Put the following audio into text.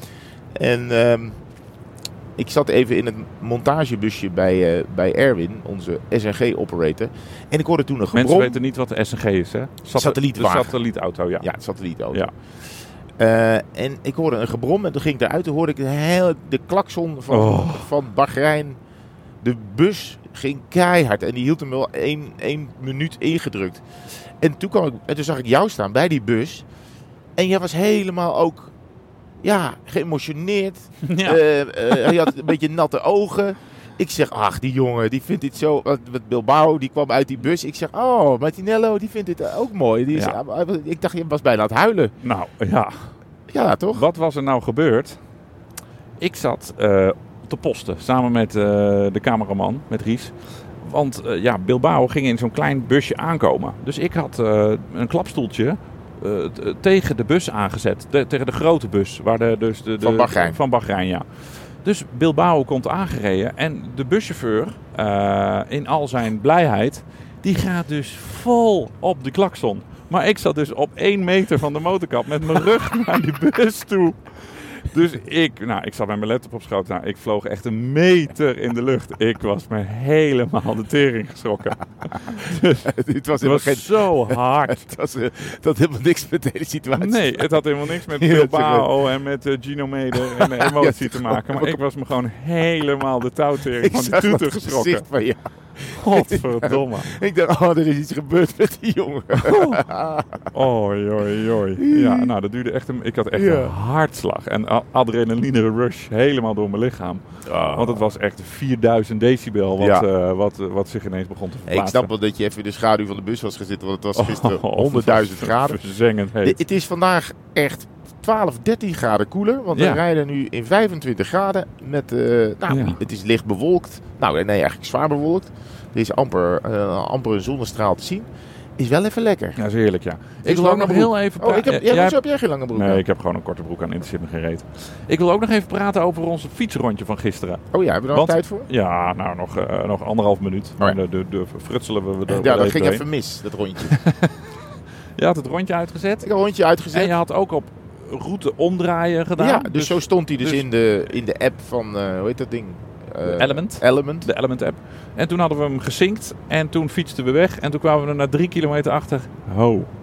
En ehm, ik zat even in het montagebusje bij, eh, bij Erwin, onze SNG-operator. En ik hoorde toen een Mensen gebrom. weten niet wat de SNG is, hè? Sat- Satellietwagen. De satellietauto, ja. Ja, het satellietauto. Ja. Eh, en ik hoorde een gebrom en toen ging ik eruit. Toen hoorde ik de, heel, de klakson van, Oh. van Bahrein. De bus ging keihard en die hield hem wel één, één minuut ingedrukt. En toen, kwam ik, en toen zag ik jou staan bij die bus. En jij was helemaal ook ja, geëmotioneerd. Ja. Eh, eh, hij had een beetje natte ogen. Ik zeg, ach, die jongen, die vindt dit zo... want Met Bilbao, die kwam uit die bus. Ik zeg, oh, Martinello, die vindt dit eh, ook mooi. Die is, Ja. hij was- Ik dacht, je was bijna aan het huilen. Nou, ja. Ja, toch? Wat was er nou gebeurd? Ik zat eh, te posten samen met eh, de cameraman, met Ries. Want eh, ja, Bilbao ging in zo'n klein busje aankomen. Dus ik had eh, een klapstoeltje eh, t- tegen de bus aangezet. De- tegen de grote bus. Waar de, dus de, de- Van Bahrein. Van Bahrein, ja. Dus Bilbao komt aangereden. En de buschauffeur, eh, in al zijn blijheid, die gaat dus vol op de klakson. Maar ik zat dus op één meter van de motorkap met mijn rug naar die bus toe. Dus ik, nou, ik zat met mijn laptop op schoot. Nou, ik vloog echt een meter in de lucht. Ik was me helemaal de tering geschrokken. dit was Het helemaal was geen... zo hard. Het was, eh, dat had helemaal niks met deze situatie. Nee, het had helemaal niks met Ja, dat is Bilbao en met eh, Gino Meder en de emotie te maken. Maar ik was me gewoon helemaal de touwtering van de zag toeter dat geschrokken. gezicht van je. Godverdomme. Ik dacht, oh, er is iets gebeurd met die jongen. Oei, oei, oei. Ja, nou, dat duurde echt een... Ik had echt Ja. een hartslag en a- adrenaline rush helemaal door mijn lichaam. Want het was echt 4000 decibel wat, Ah. Ja. eh, wat, eh, wat zich ineens begon te Ik verplaatsen. snap wel dat je even in de schaduw van de bus was gezeten, want het was gisteren Oh, oh, 100.000 graden. Verzengend De- heet. het is vandaag echt 12, 13 graden koeler. Want Ja. we rijden nu in 25 graden. Met, eh, nou, Ja. Het is licht bewolkt. Nou, nee, eigenlijk zwaar bewolkt. Er is amper, eh, amper een zonnestraal te zien. Is wel even lekker. Ja, dat is heerlijk, ja. Ik wil lange ook nog broek. heel even... Oh, ik heb, pra- ja, jij hoezo heb jij geen lange broek aan? Nee, ik heb gewoon een korte broek aan. Het zit me geen reet. Ik wil ook nog even praten over ons fietsrondje van gisteren. Oh ja, hebben we daar Want- nog tijd voor? Ja, nou, nog, eh, nog anderhalf minuut. Oh ja. De, de, de frutselen we er Ja, wel dat ging doorheen. even mis, dat rondje. Je had het rondje uitgezet. ik heb een rondje En uitgezet. je had ook op route omdraaien gedaan. ja, dus, zo stond hij dus, dus- in, de, in de app van, eh, hoe heet dat ding? Eh, Element. Element. De Element app. En toen hadden we hem gesinkt. En toen fietsten we weg. En toen kwamen we er na drie kilometer achter. Ho.